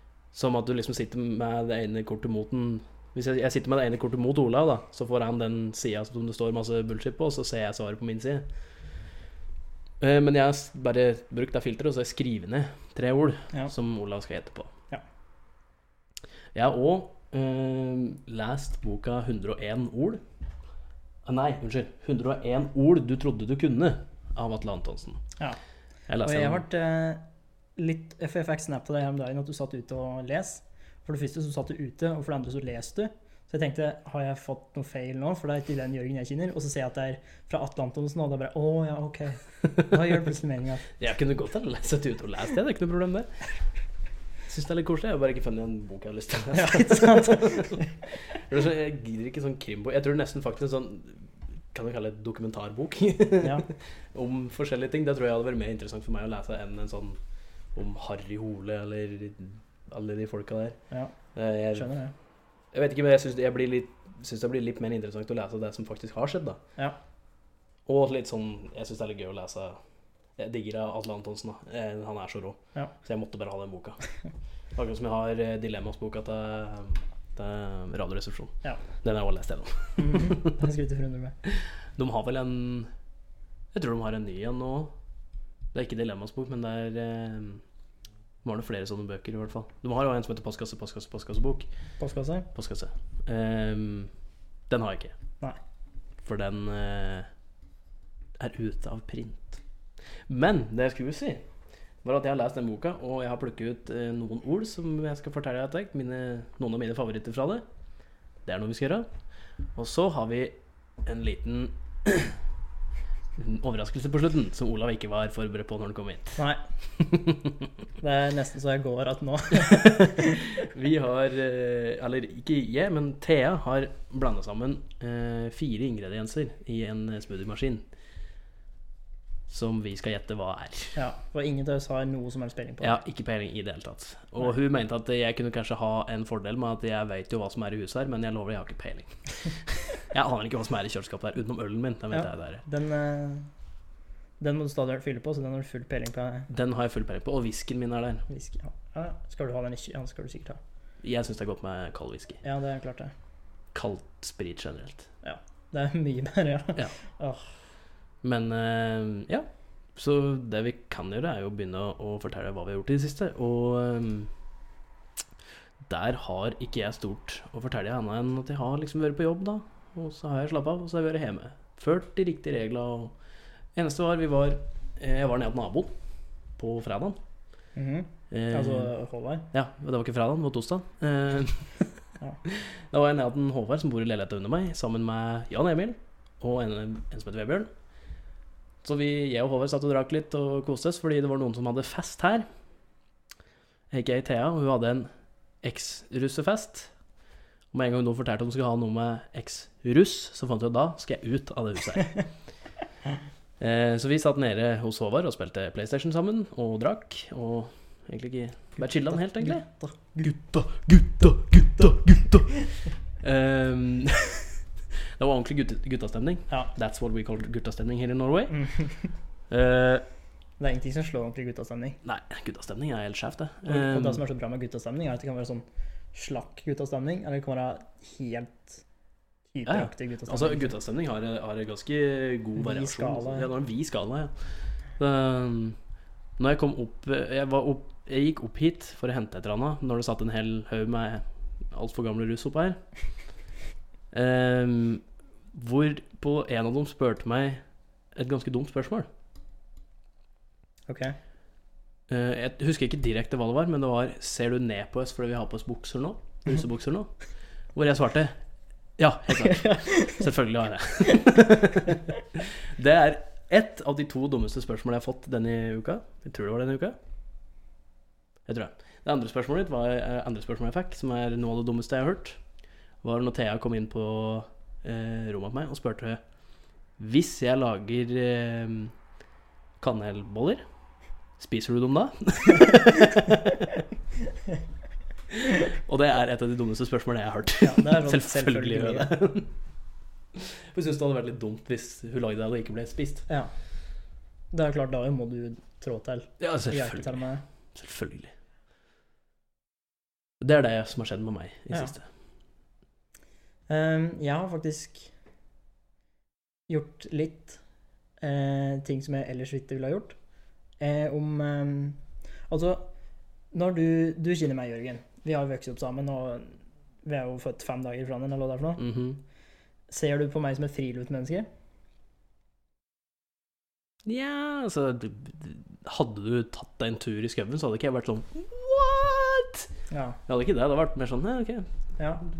som at du liksom sitter med det ene kortet mot den Hvis jeg, jeg sitter med det ene kortet mot Olav, da, så får han den sida som det står masse bullshit på, og så ser jeg svaret på min side. Eh, men jeg har s- bare brukt det filteret, og så har jeg skrevet ned tre ord Ja. som Olav skal gjette på. Ja. Jeg har òg lest boka 101 ord. Ah, nei, unnskyld. 101 ord du trodde du kunne, av Atle Antonsen. Ja. Jeg Og leste jeg den. ble eh, litt For jeg fikk snap av deg her om dagen at du satt ute og les. For det første så satt du ute, og for det andre så leste du. Så jeg tenkte har jeg fått noe feil nå, for det er ikke den Jørgen jeg kjenner. Og så ser jeg at det er fra Atle Antonsen, og da bare Å ja, OK. Da gjør det plutselig meninga. Jeg kunne godt ha sett ut og lest det, det er ikke noe problem der. Syns det er litt koselig. Jeg har bare ikke funnet en bok jeg har lyst til å Ja, lese. ikke sant? Eller så- Jeg gidder ikke sånn krimbok. Jeg tror nesten faktisk en sånn Kan du kalle det dokumentarbok? Ja. om forskjellige ting. Det tror jeg hadde vært mer interessant for meg å lese enn en sånn om Harry Hole eller alle de folka der. ja, Eh, Jeg, skjønner det. jeg vet ikke, men jeg syns jeg blir litt synes det blir litt mer interessant å lese det som faktisk har skjedd, da. Ja. Og litt sånn Jeg syns det er litt gøy å lese Jeg digger Atle Antonsen, da. Eh, Han er så rå. Ja. Så jeg måtte bare ha den boka. Akkurat som jeg har eh, Dilemmas-boka til, til Radioresepsjonen. Ja. Den har jeg også lest gjennom. Mhm. Jeg skulle ikke forundre meg. De har vel en Jeg tror de har en ny en nå. Det er ikke Dilemmas bok, men det er eh, De har noen flere sånne bøker, i hvert fall. De har jo en som heter Postkasse, postkasse, postkassebok. Postkasse? Postkasse. Ehm, den har jeg ikke. Nei. For den eh, er ute av print. Men det jeg skulle si, var at jeg har lest den boka, og jeg har plukket ut eh, noen ord som jeg skal fortelle deg etter. hvert. Mine, noen av mine favoritter fra det. Det er noe vi skal gjøre. Og så har vi en liten overraskelse på slutten, som Olav ikke var forberedt på når han kom hit. Nei. Det er nesten så jeg går at nå. Vi har, eh, eller ikke jeg, men Thea har blanda sammen eh, fire ingredienser i en smoothiemaskin. Som vi skal gjette hva er. Ja, For ingen av oss har noe som helst peiling på Jeg har ikke peiling i det hele tatt. Og hun mente at jeg kunne kanskje ha en fordel med at jeg veit jo hva som er i huset her, men jeg lover, jeg har ikke peiling. Jeg aner ikke hva som er i kjøleskapet der, utenom ølen min. Den vet Ja. jeg det er. Den, eh, den må du stadig fylle på, så den har du full peiling på. eh, Den har jeg full peiling på, og whiskyen min er der. Whisky. Ja. Ja, skal du ha den ikke? Ja, den skal du sikkert ha. Jeg syns det er godt med kald whisky. Ja, det er klart det. Kaldt sprit generelt. Det er mye bedre, ja. Men eh, ja. Så det vi kan gjøre, er jo å begynne å fortelle hva vi har gjort i det siste. Og eh, der har ikke jeg stort å fortelle annet enn at jeg har liksom vært på jobb, da. Og så har jeg slappa av, og så har jeg vært hjemme. Ført de riktige reglene. Og eneste var vi var eh, Jeg var nede hos naboen på fredagen. Mhm. Eh, Altså Håvard? ja, det var ikke fredagen, det var torsdag. Eh, Ja. Da var jeg nede hos Håvard, som bor i leiligheta under meg, sammen med Jan Emil og en, en som heter Vebjørn. Så vi, jeg og Håvard satt og drakk litt og koste oss, fordi det var noen som hadde fest her. Aka Thea, og hun hadde en eks-russefest. Og med en gang noen fortalte at de skulle ha noe med eks-russ, så fant vi ut da skal jeg ut av det huset her. Eh, Så vi satt nede hos Håvard og spilte PlayStation sammen og drakk. Og egentlig ikke bare chilla den helt, egentlig. Gutta, gutta, gutta, gutta. Ehm, det var ordentlig gutte, guttastemning. Ja. That's what we call guttastemning here in Norway. Mm. Eh, Det er ingenting som slår ordentlig guttastemning. nei, guttastemning er helt skjevt, det. Og, og det Ehm, som er så bra med guttastemning, er at det kan være sånn slakk guttastemning, eller det kan være helt hyperaktig Altså, guttastemning. guttastemning har, har en ganske god Vid variasjon. skala, ja. Ja, det er en vid skala, ja. Det, um, når jeg kom opp jeg, var opp jeg gikk opp hit for å hente et eller annet når det satt en hel haug med altfor gamle russ oppå her. Um, hvorpå en av dem spurte meg et ganske dumt spørsmål. Ok. Eh, Jeg husker ikke direkte hva det var, men det var 'Ser du ned på oss fordi vi har på oss bukser nå?' Rusebukser nå? Hvor jeg svarte 'Ja, helt klart'. Selvfølgelig har jeg det. Det er ett av de to dummeste spørsmålene jeg har fått denne uka. Jeg tror det var denne uka. Jeg tror det. Det andre spørsmålet mitt var eh, andre spørsmålet jeg fikk, som er noe av det dummeste jeg har hørt, var når Thea kom inn på eh, rommet til meg og spurte Hvis jeg lager eh, kanelboller, spiser du dem da? Og det er et av de dummeste spørsmålene jeg har hørt. Ja, det er sånn Selvfølgelig gjør jeg selvfølgelig. det. Jeg syns det hadde vært litt dumt hvis hun lagde det og det ikke ble spist. Ja. Det er klart, da må du trå til. Ja, Hjelpe til selvfølgelig. med selvfølgelig. Det er det som har skjedd med meg i Ja. siste. Ehm, jeg har faktisk gjort litt eh, ting som jeg ellers ikke ville ha gjort. Eh, om ehm, Altså, når du Du kjenner meg, Jørgen. Vi har vokst opp sammen, og vi er jo født fem dager fra hverandre, eller hva det er for noe. Mhm. Ser du på meg som et friluftsmenneske? Ja, altså d- d- Hadde du tatt deg en tur i skauen, så hadde ikke jeg vært sånn What?! Ja. Jeg hadde ikke det. Det hadde vært mer sånn ja, ok. Ja,